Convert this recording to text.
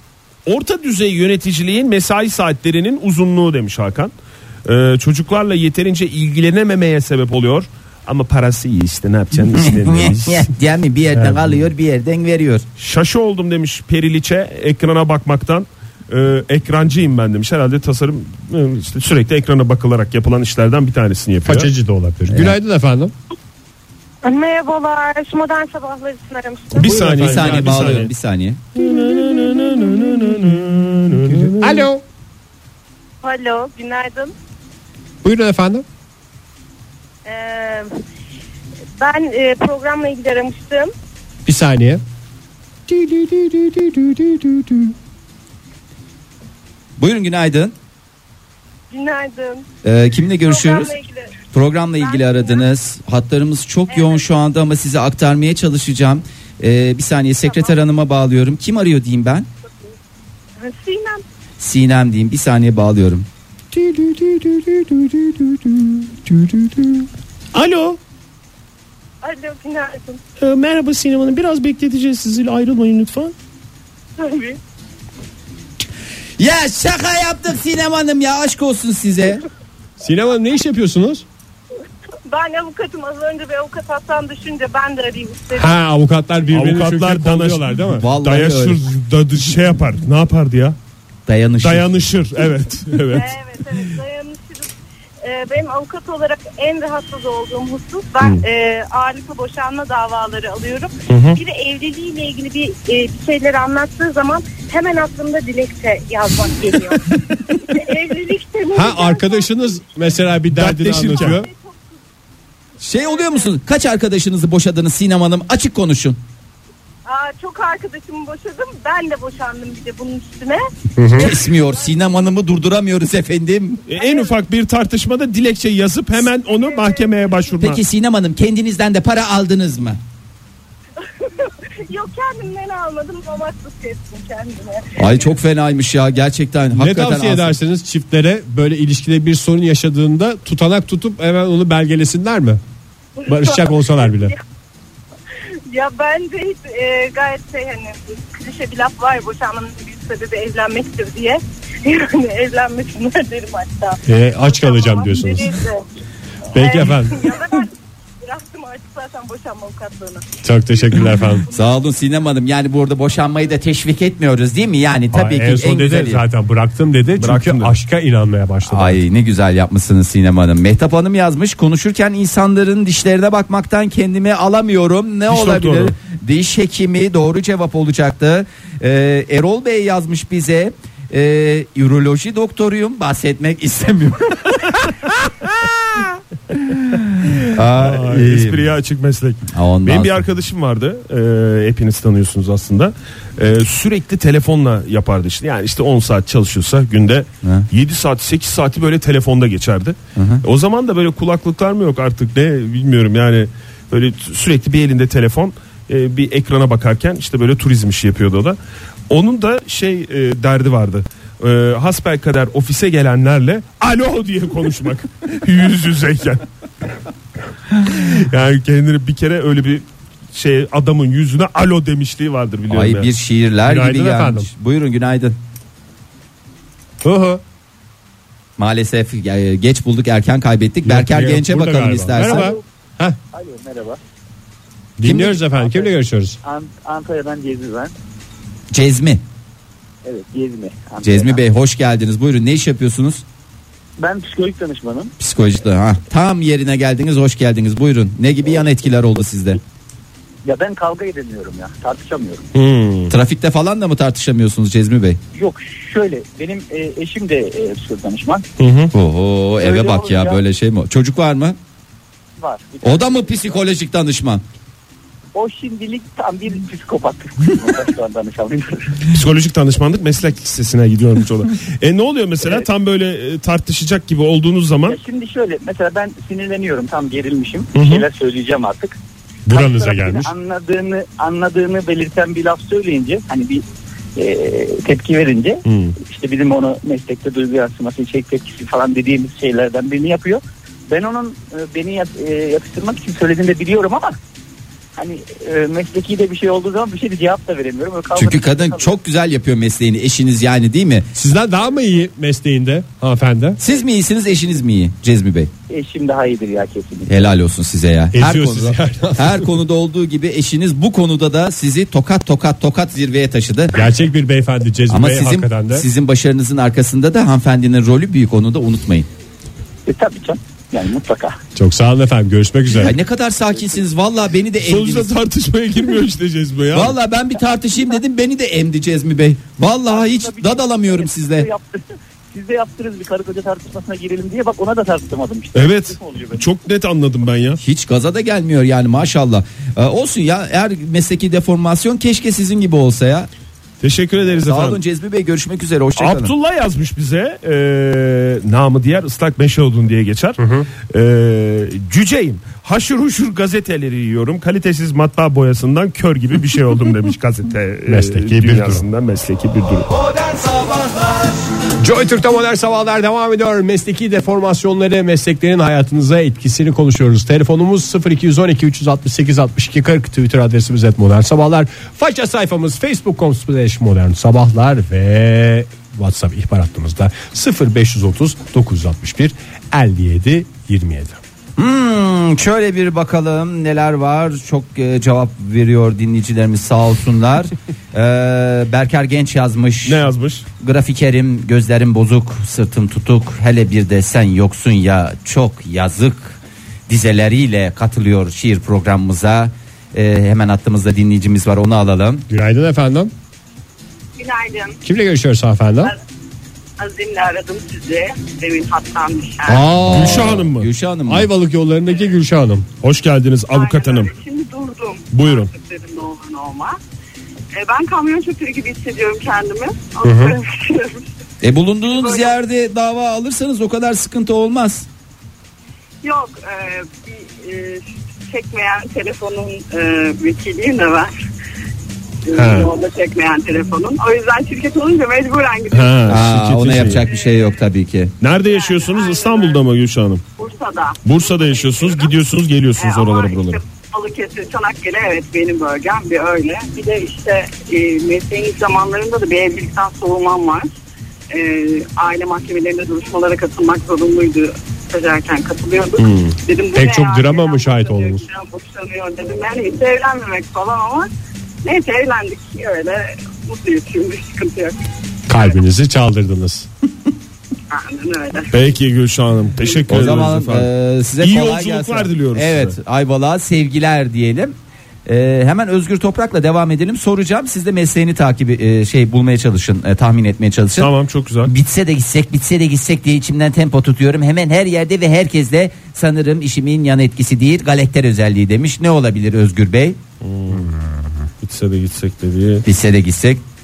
Orta düzey yöneticiliğin mesai saatlerinin uzunluğu demiş Hakan. Ee, çocuklarla yeterince ilgilenememeye sebep oluyor. Ama parası iyi işte ne yapacaksın istemiyoruz. yani bir yerden alıyor bir yerden veriyor. Şaşı oldum demiş Periliçe ekrana bakmaktan. Ee, ekrancıyım ben demiş. Herhalde tasarım e, işte sürekli ekrana bakılarak yapılan işlerden bir tanesini yapıyor. Façacı da olabilir. Günaydın efendim. Merhabalar, modern sabahlar için Bir aramıştım. Bir saniye, saniye bir bağlıyorum saniye. bir saniye. Alo. Alo, günaydın. Buyurun efendim. Ee, ben e, programla ilgili aramıştım. Bir saniye. Buyurun günaydın. Günaydın. Ee, kimle görüşüyoruz? Programla ilgili. Programla ilgili aradınız. Hatlarımız çok yoğun şu anda ama size aktarmaya çalışacağım. Ee, bir saniye sekreter hanıma bağlıyorum. Kim arıyor diyeyim ben? Ha, Sinem. Sinem diyeyim. Bir saniye bağlıyorum. Alo. Alo, günaydın. Ee, merhaba sinemanın biraz bekleteceğiz sizi ayrılmayın lütfen. Tabii. Ya şaka yaptık Sinem Hanım ya aşk olsun size. Sinem Hanım ne iş yapıyorsunuz? Ben avukatım. Az önce bir avukat hattan düşünce ben de arayayım istedim. Ha avukatlar birbirini Avukatlar danışıyorlar danaşıyorlar değil mi? Vallahi öyle. Dayaşır, da, şey yapar. Ne yapardı ya? Dayanışır. Dayanışır. Evet, evet. Evet, evet. Dayanışırız. Ee, benim avukat olarak en rahatsız olduğum husus ben e, ağırlıklı boşanma davaları alıyorum. Biri evliliğiyle ilgili bir, e, bir şeyler anlattığı zaman hemen aklımda dilekçe yazmak geliyor. İşte Evlilik Ha arkadaşınız mesela bir derdini Dertleşirken. anlatıyor. Şey oluyor musun? Kaç arkadaşınızı boşadınız Sinem Hanım? Açık konuşun. Aa, çok arkadaşımı boşadım. Ben de boşandım bir de bunun üstüne. Kesmiyor. Sinem Hanım'ı durduramıyoruz efendim. E, en ufak bir tartışmada dilekçe yazıp hemen onu mahkemeye başvurma. Peki Sinem Hanım kendinizden de para aldınız mı? Yok kendimden almadım. Domatsız kestim kendime. Ay çok fenaymış ya gerçekten. Ne tavsiye edersin? edersiniz çiftlere böyle ilişkide bir sorun yaşadığında tutanak tutup hemen onu belgelesinler mi? Barışacak olsalar bile. Ya bence hiç e, gayet şey hani klişe bir laf var ya, boşanmanın büyük sebebi evlenmektir diye. Yani evlenmesinler derim hatta. E, aç kalacağım diyorsunuz. Peki Evet. efendim. ya da ben bıraktım artık zaten boşanma avukatlığını. Çok teşekkürler efendim. Sağ olun Sinem Hanım. Yani burada boşanmayı da teşvik etmiyoruz değil mi? Yani tabii en ki son en dedi güzeli. zaten bıraktım dedi çünkü Bıraktım dedi. aşka inanmaya başladı. Ay ne güzel yapmışsınız Sinem Hanım. Mehtap Hanım yazmış. Konuşurken insanların dişlerine bakmaktan kendimi alamıyorum. Ne Diş olabilir? doktoru. Diş hekimi doğru cevap olacaktı. Ee, Erol Bey yazmış bize. Ee, üroloji doktoruyum. Bahsetmek istemiyorum. Aa, Aa, iyi. espriye açık meslek. Ondan Benim bir sonra- arkadaşım vardı. Ee, hepiniz tanıyorsunuz aslında. Ee, sürekli telefonla yapardı işte. Yani işte 10 saat çalışıyorsa günde Hı. 7 saat 8 saati böyle telefonda geçerdi. O zaman da böyle kulaklıklar mı yok artık ne bilmiyorum yani. Böyle t- sürekli bir elinde telefon e, bir ekrana bakarken işte böyle turizm işi yapıyordu o da. Onun da şey e, derdi vardı. E, hasbelkader ofise gelenlerle alo diye konuşmak yüz yüzeyken. Yani kendini bir kere öyle bir şey adamın yüzüne alo demişliği vardır biliyorum. Ay yani. bir şiirler gibi Günaydın gelmiş. efendim. Buyurun günaydın. Hı hı. Maalesef e, geç bulduk erken kaybettik. Berker Yok, Genç'e burada bakalım galiba. istersen. Merhaba. Alo merhaba. Dinliyoruz efendim. Kimle görüşüyoruz? Ant- Antalya'dan Cezmi ben. Cezmi. Evet Cezmi. Antalya'dan. Cezmi Bey hoş geldiniz. Buyurun ne iş yapıyorsunuz? Ben psikolojik danışmanım. Psikolojide. Ha, tam yerine geldiniz. Hoş geldiniz. Buyurun. Ne gibi yan etkiler oldu sizde? Ya ben kavga edemiyorum ya. Tartışamıyorum. Trafikte falan da mı tartışamıyorsunuz Cezmi Bey? Yok şöyle benim e, eşim de e, psikolojik danışman. Oho eve Öyle bak ya olunca- böyle şey mi? Çocuk var mı? Var. Bir tane- O da mı psikolojik danışman? O şimdilik tam bir psikopat. Şu an danışamıyorum. Psikolojik danışmanlık meslek lisesine gidiyormuş o da. e ne oluyor mesela Evet. tam böyle e, tartışacak gibi olduğunuz zaman Ya şimdi şöyle mesela ben sinirleniyorum tam gerilmişim. Bir şeyler söyleyeceğim artık. Buranıza tarafın gelmiş. Anladığını anladığını belirten bir laf söyleyince hani bir e, tepki verince işte bizim onu meslekte duygu yansıması, şey tepkisi falan dediğimiz şeylerden birini yapıyor. Ben onun e, beni yat, e, yatıştırmak için söylediğini de biliyorum ama hani e, mesleki de bir şey olduğu zaman bir şey de cevap da veremiyorum. Böyle kavganın Çünkü kadın içinde kalıyorum. çok güzel yapıyor mesleğini eşiniz yani değil mi? Sizden daha mı iyi mesleğinde hanımefendi? Siz mi iyisiniz eşiniz mi iyi Cezmi Bey? eşim daha iyidir ya kesinlikle. Helal olsun size ya. her Eziyor konuda, sizi yani. her konuda olduğu gibi eşiniz bu konuda da sizi tokat tokat tokat zirveye taşıdı. Gerçek bir beyefendi Cezmi Ama Bey sizin hakikaten de. sizin başarınızın arkasında da hanımefendinin rolü büyük onu da unutmayın. E, tabii canım. Yani mutlaka. Çok sağ olun efendim görüşmek üzere. Ya ne kadar sakinsiniz. Vallahi beni de Sonuçta emdiniz. tartışmaya girmiyor işte Cezmi ya. Vallahi ben bir tartışayım dedim beni de emdi Cezmi Bey. Vallahi hiç dadalamıyorum sizle. Siz de yaptınız bir karı koca tartışmasına girelim diye bak ona da tartışamadım işte. Evet. Çok net anladım ben ya. Hiç gaza da gelmiyor yani maşallah. Ee, olsun ya eğer mesleki deformasyon keşke sizin gibi olsa ya. Teşekkür ederiz Sağ efendim. olun Cezmi Bey görüşmek üzere hoşçakalın. Abdullah yazmış bize e, namı diğer ıslak meşe odun diye geçer. E, cüceyim haşır huşur gazeteleri yiyorum kalitesiz matbaa boyasından kör gibi bir şey oldum demiş gazete e, Mesleki bir durum. dünyasında mesleki bir durum. Modern Sabahlar Joy Türk'te modern sabahlar devam ediyor. Mesleki deformasyonları mesleklerin hayatınıza etkisini konuşuyoruz. Telefonumuz 0212 368 62 40 Twitter adresimiz et modern sabahlar. Faça sayfamız facebook.com slash modern sabahlar ve WhatsApp ihbar hattımızda 0530 961 57 27. Hmm, şöyle bir bakalım neler var. Çok e, cevap veriyor dinleyicilerimiz sağ olsunlar. Ee, Berker Genç yazmış. Ne yazmış? Grafikerim, gözlerim bozuk, sırtım tutuk. Hele bir de sen yoksun ya çok yazık. Dizeleriyle katılıyor şiir programımıza. Ee, hemen hattımızda dinleyicimiz var onu alalım. Günaydın efendim. Günaydın. Kimle görüşüyoruz hanımefendi? Azim'le aradım sizi. Demin hattan düşen. Aa, Gülşah Hanım mı? Gülşah Hanım mı? Ayvalık yollarındaki Gülşah Hanım. Hoş geldiniz avukat Aynen hanım. öyle. Şimdi durdum. Buyurun. Dedim ne olur ne olmaz. E, ben kamyon şoförü gibi hissediyorum kendimi. Onu söylüyorum. E bulunduğunuz Böyle. yerde dava alırsanız o kadar sıkıntı olmaz. Yok e, bir e, çekmeyen telefonun e, vekiliyim de ben. Ha. Yolda çekmeyen telefonun. O yüzden şirket olunca mecburen gidiyorum. Ha, Aa, şirketin ona şeyi. yapacak bir şey yok tabii ki. Nerede yaşıyorsunuz? Aynen. İstanbul'da mı Gülşah Hanım? Bursa'da. Buradan yaşıyorsunuz, gidiyorsunuz, geliyorsunuz ama oralara, buralara. Işte, Balıkesir, Çanakkale evet benim bölgem bir öyle. Bir de işte e, mesleğin ilk zamanlarında da bir evlilikten soğumam var. E, aile mahkemelerinde duruşmalara katılmak zorunluydu. Stajyerken katılıyorduk. Dedim, bu Hmm. Pek ne çok ya? drama mı Neden şahit boşanıyor, oldunuz? neden boşanıyor dedim. Yani hiç evlenmemek falan ama neyse evlendik öyle mutluyuz şimdi sıkıntı yok. Kalbinizi çaldırdınız. Aynen öyle. Peki Gülşah Hanım. Teşekkür O ederiz zaman efendim. e, size İyi kolay yolculuklar gelsin. diliyoruz Evet size. Ayvalık'a sevgiler diyelim. E, hemen Özgür Toprak'la devam edelim. Soracağım siz de mesleğini takibi e, şey bulmaya çalışın e, tahmin etmeye çalışın. Tamam çok güzel. Bitse de gitsek bitse de gitsek diye içimden tempo tutuyorum. Hemen her yerde ve herkesle sanırım işimin yan etkisi değil galakter özelliği demiş. Ne olabilir Özgür Bey? Bitse de gitsek de diye. Bitse de gitsek